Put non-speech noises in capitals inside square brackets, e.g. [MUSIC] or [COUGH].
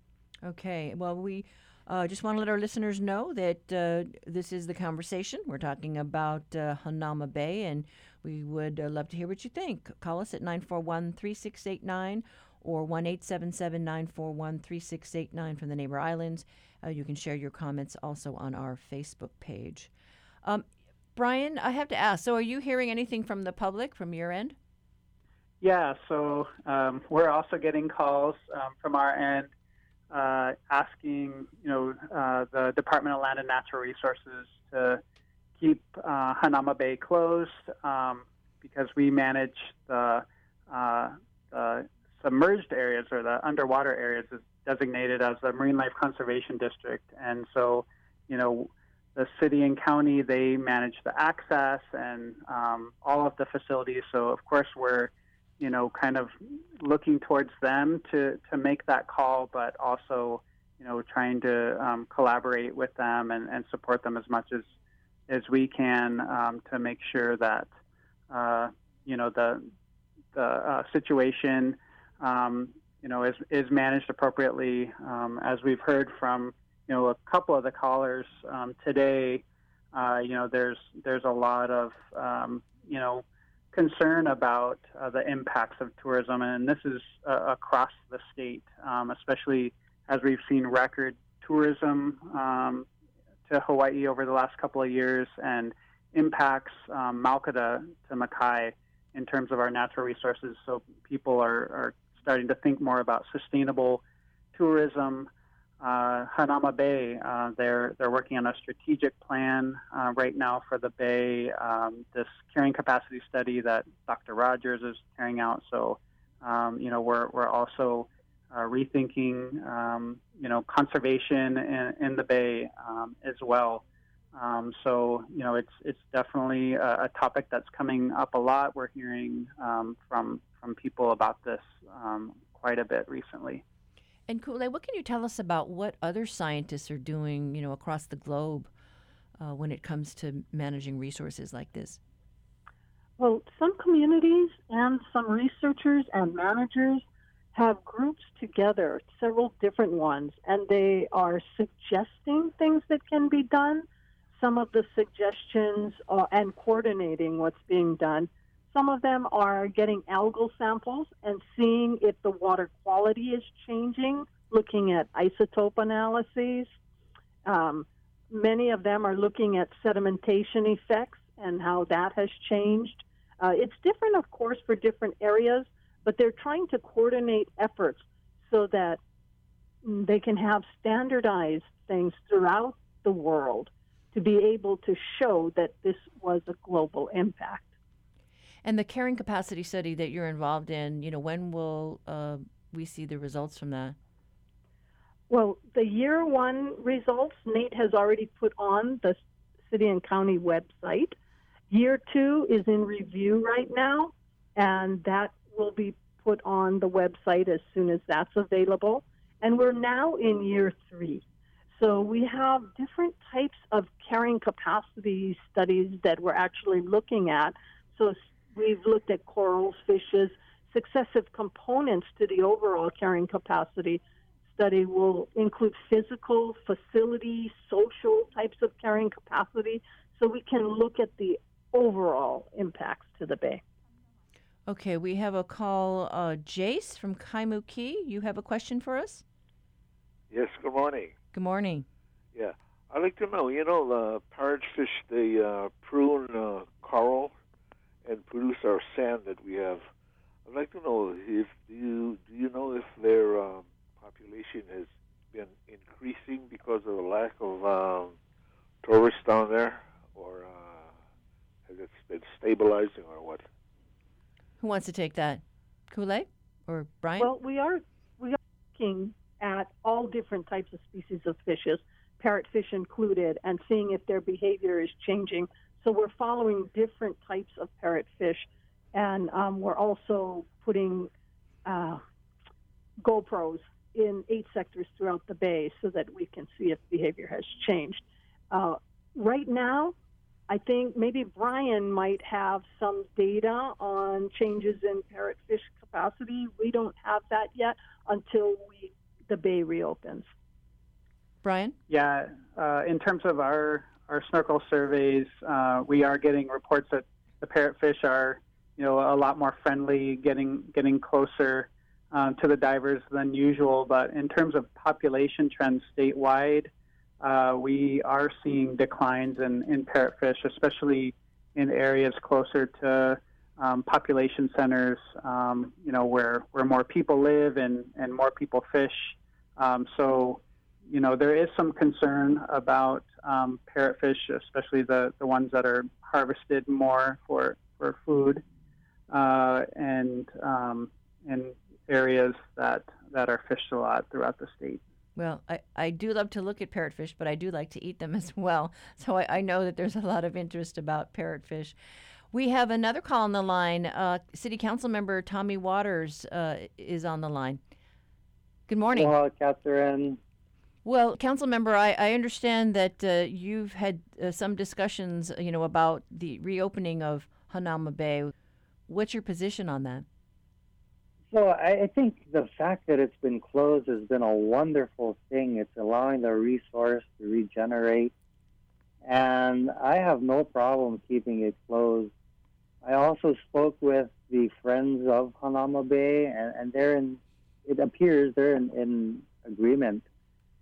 Okay. Well, we uh, just want to let our listeners know that uh, this is the conversation. We're talking about uh, Hanauma Bay, and we would uh, love to hear what you think. Call us at 941 3689 or 1 877 941 3689 from the neighbor islands. Uh, you can share your comments also on our Facebook page. Um, Brian, I have to ask so, are you hearing anything from the public from your end? Yeah, so um, we're also getting calls um, from our end uh, asking, you know, uh, the Department of Land and Natural Resources to keep uh, Hanauma Bay closed um, because we manage the, uh, the submerged areas or the underwater areas is designated as the Marine Life Conservation District, and so, you know, the city and county they manage the access and um, all of the facilities. So of course we're you know, kind of looking towards them to, to make that call, but also, you know, trying to um, collaborate with them and, and support them as much as, as we can um, to make sure that, uh, you know, the, the uh, situation, um, you know, is, is managed appropriately. Um, as we've heard from, you know, a couple of the callers um, today, uh, you know, there's, there's a lot of, um, you know, concern about uh, the impacts of tourism, and this is uh, across the state, um, especially as we've seen record tourism um, to Hawaii over the last couple of years and impacts um, Mauka to Makai in terms of our natural resources. So people are, are starting to think more about sustainable tourism uh, Hanauma Bay. Uh, they're they're working on a strategic plan uh, right now for the bay. Um, this carrying capacity study that Dr. Rogers is carrying out. So, um, you know, we're we're also uh, rethinking, um, you know, conservation in, in the bay um, as well. Um, so, you know, it's it's definitely a, a, topic that's coming up a lot. We're hearing um, from from people about this quite a bit recently. And Ku'ulei, what can you tell us about what other scientists are doing, you know, across the globe uh, when it comes to managing resources like this? Well, some communities and some researchers and managers have groups together, several different ones, and they are suggesting things that can be done. Some of the suggestions uh, and coordinating what's being done. Some of them are getting algal samples and seeing if the water quality is changing, looking at isotope analyses. Um, many of them are looking at sedimentation effects and how that has changed. Uh, it's different, of course, for different areas, but they're trying to coordinate efforts so that they can have standardized things throughout the world to be able to show that this was a global impact. And the carrying capacity study that you're involved in, you know, when will uh, we see the results from that? Well, the year one results, Nate has already put on the city and county website. Year two is in review right now, and that will be put on the website as soon as that's available. And we're now in year three. So we have different types of carrying capacity studies that we're actually looking at. So we've looked at corals, fishes, successive components to the overall carrying capacity study will include physical, facility, social types of carrying capacity, so we can look at the overall impacts to the bay. Okay, we have a call. Uh, Jace from Kaimuki, you have a question for us? Yes, good morning. Good morning. Yeah, I'd like to know, you know, the parrotfish, they uh, prune uh, coral and produce our sand that we have. I'd like to know if do you do you know if their um, population has been increasing because of the lack of um, tourists down there, or uh, has it been stabilizing, or what? Who wants to take that? Ku'ulei or Brian? Well, we are we are looking at all different types of species of fishes, parrotfish included, and seeing if their behavior is changing. So we're following different types of parrotfish, and um, we're also putting uh, GoPros in eight sectors throughout the bay so that we can see if behavior has changed. Uh, right now, I think maybe Brian might have some data on changes in parrotfish capacity. We don't have that yet until we the bay reopens. Brian? Yeah, uh, in terms of our our snorkel surveys, uh, we are getting reports that the parrotfish are, you know, a lot more friendly, getting getting closer um, to the divers than usual. But in terms of population trends statewide, uh, we are seeing declines in, in parrotfish, especially in areas closer to um, population centers, um, you know, where, where more people live and, and more people fish. Um, so, you know, there is some concern about um, parrotfish, especially the, the ones that are harvested more for, for food. Uh, and um, and areas that, that are fished a lot throughout the state. Well, I, I do love to look at parrotfish, but I do like to eat them [LAUGHS] as well. So I, I know that there's a lot of interest about parrotfish. We have another call on the line. Uh, City Council member Tommy Waters uh, is on the line. Good morning. Hello, Catherine. Well, council member, I, I understand that uh, you've had uh, some discussions, you know, about the reopening of Hanauma Bay. What's your position on that? So I, I think the fact that it's been closed has been a wonderful thing. It's allowing the resource to regenerate, and I have no problem keeping it closed. I also spoke with the Friends of Hanauma Bay, and, and they're in. It appears they're in, in agreement,